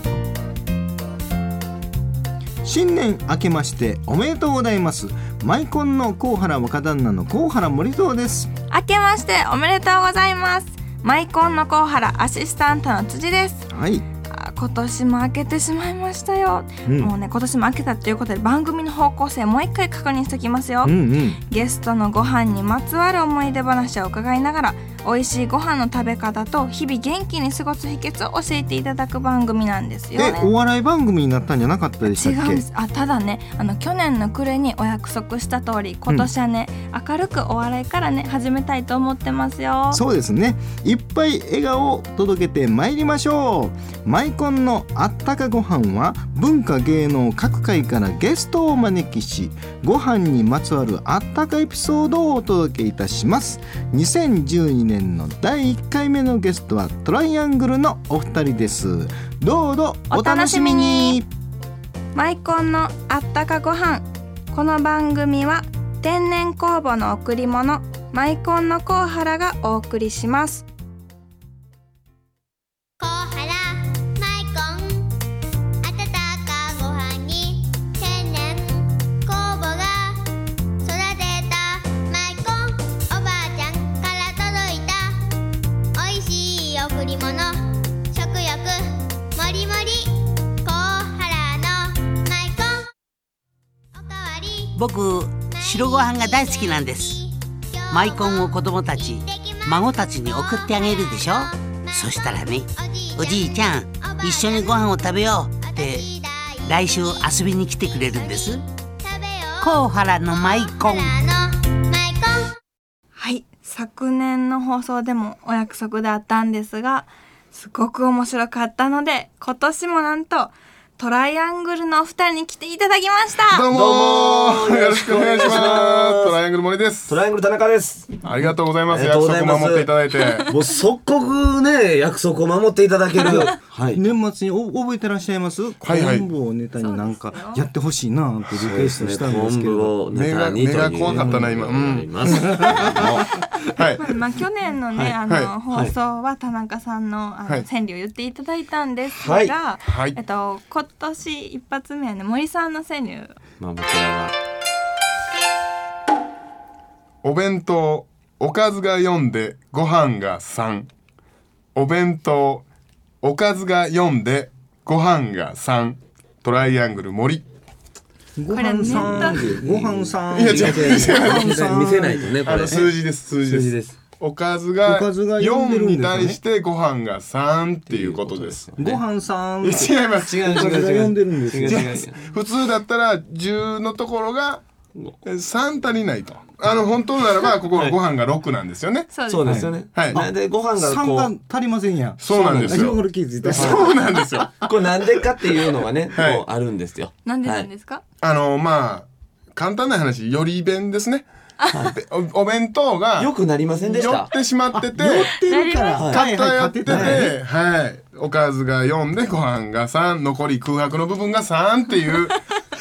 新年明けましておめでとうございますマイコンの高原若旦那の高原森蔵です明けましておめでとうございますマイコンのコウハラアシスタントの辻ですはいあ今年も明けてしまいましたよ、うんもうね今年も明けたということで番組の方向性もう一回確認しておきますよ、うんうんゲストのご飯にまつわる思い出話を伺いながら美味しいご飯の食べ方と日々元気に過ごす秘訣を教えていただく番組なんですよえねお笑い番組になったんじゃなかったでし違たっうんけですあただねあの去年の暮れにお約束した通り今年はね、明るくお笑いからね始めたいと思ってますよそうですねいっぱい笑顔を届けてまいりましょうマイコンのあったかご飯は文化芸能各界からゲストをお招きしご飯にまつわるあったかエピソードをお届けいたします2012年の第1回目のゲストはトライアングルのお二人ですどうぞお楽しみにマイコンのあったかご飯この番組は天然酵母の贈り物マイコンのコウハラがお送りしますコウハラマイコン温かご飯に天然酵母が育てたマイコンおばあちゃんから届いたおいしい贈り物食欲もりもりコウハラのマイコンおかわり僕白ご飯が大好きなんですマイコンを子供たち孫たちに送ってあげるでしょそしたらねおじいちゃん一緒にご飯を食べようって来週遊びに来てくれるんです甲原のマイコンはい昨年の放送でもお約束であったんですがすごく面白かったので今年もなんとトライアングルのお二人に来ていただきました どうもーよろしくお願いします。トライアングル森ですト。ライアングル田中です。ありがとうございまあす。りがとう約ござ束います守っていただいて。もう即刻ね、約束を守っていただける。はい。年末にお覚えてらっしゃいますはいはい昆布をネタになんそかうですよやってほしいなってリクエストしたんですけ昆ど、布をネタに目が目が怖かったな今うんいます。はい。まあ、去年のね、はいあの、はい放送は田中さんの、あの、はい川柳を言っていただいたんですが。はいはいえっと、今年一発目はね、森さんの川柳。まあ、こちらは。お弁当、おかずが4で、ご飯が3。お弁当、おかずが4で、ご飯が3。トライアングル森。ごこれ飯ネさタんご飯さんいや違う違うご飯さん見せないとね、こあれのね。数字です、数字です。数字ですおかずがおかずが四で4るんですにね対してご飯が3っていうことです。ご飯さんいや違います。おかずが呼んでるんですよ普通だったら10のところが3足りないとあの本当ならばここはご飯が6なんですよね、そうですそうですよね。はいなんで、ご飯が三こがう。足りませんやそうなんですあよよく気づいたそうなんですよこれなんでかっていうのがね、はいこうあるんですよ。なんでなんはでいすか。あのまあ簡単な話より弁ですねでおお弁当がよ寄くなりませんでしたっ。てしまっててやってるからはいたったやってて、はいはい勝はい、おかずが4でご飯が3残り空白の部分が3っていう手